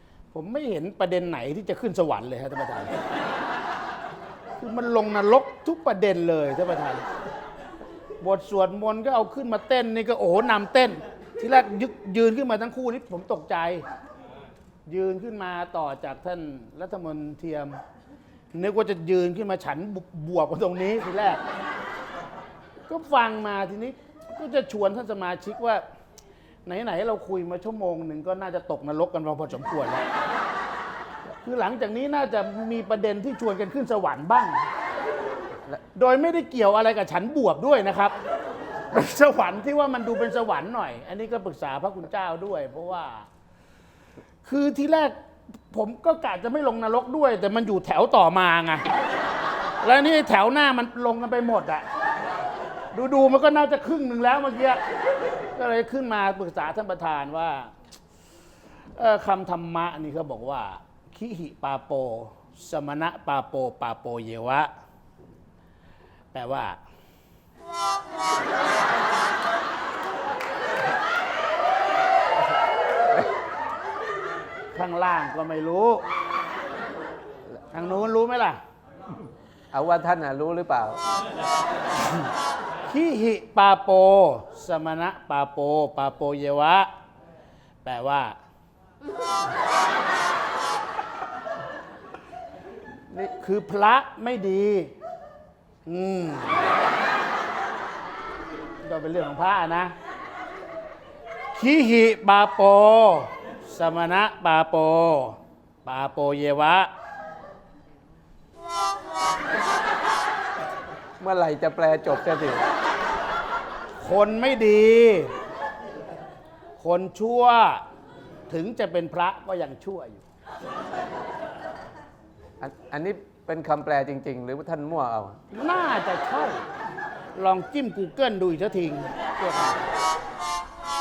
ผมไม่เห็นประเด็นไหนที่จะขึ้นสวรรค์เลยฮะท่านประธาน คือมันลงนรกทุกประเด็นเลยท่านประธาน บทสวดมนต์ก็เอาขึ้นมาเต้นนี่ก็โอ้โหนำเต้น ที่แรกยึกยืนขึ้นมาทั้งคู่นี่ผมตกใจ ยืนขึ้นมาต่อจากท่านรัฐมนตรียมนึกว่าจะยืนขึ้นมาฉันบวบกันตรงนี้ทีแรก ก็ฟังมาทีนี้ก็จะชวนท่านสมาชิกว่า ไหนๆเราคุยมาชั่วโมงหนึ่งก็น่าจะตกนรกกันพอสมควรแล้วคือหลังจากนี้น่าจะมีประเด็นที่ชวนกันขึ้นสวรรค์บ้าง โดยไม่ได้เกี่ยวอะไรกับฉันบวบด้วยนะครับ สวรรค์ที่ว่ามันดูเป็นสวรรค์หน่อย อันนี้ก็ปรึกษาพระคุณเจ้าด้วย เพราะว่า คือที่แรกผมก็กะจะไม่ลงนรกด้วย แต่มันอยู่แถวต่อมาไงแล้วนี่แถวหน้ามันลงกันไปหมดอะ ดูดูๆมันก็น่าจะครึ่งหนึ่งแล้วเมื่อกี้ก็เลยขึ้นมาปรึกษาท่านประธานว่าเอ่อคำธรรมะนี่เขาบอกว่า คิหิปาโป สมณะปาโป ปาโปเยวะ แปลว่า ข้างล่างก็ไม่รู้ ทางนู้นรู้ไหมล่ะ เอาว่าท่านน่ะรู้หรือเปล่า คิหิปาโป สมณะปาโป ปาโปเยวะ แปลว่า นี่คือพระไม่ดี อืมก็เป็นเรื่องของพระนะคิหิปาโป สมณะปาโป ปาโปเยวะ เมื่อไหร่จะแปลจบจะสิ คนไม่ดี คนชั่ว ถึงจะเป็นพระก็ยังชั่วอยู่ อันอันนี้เป็นคำแปลจริง ๆ หรือว่าท่านมั่วเอา น่าจะใช่ ลองจิ้ม Google ดูอีกที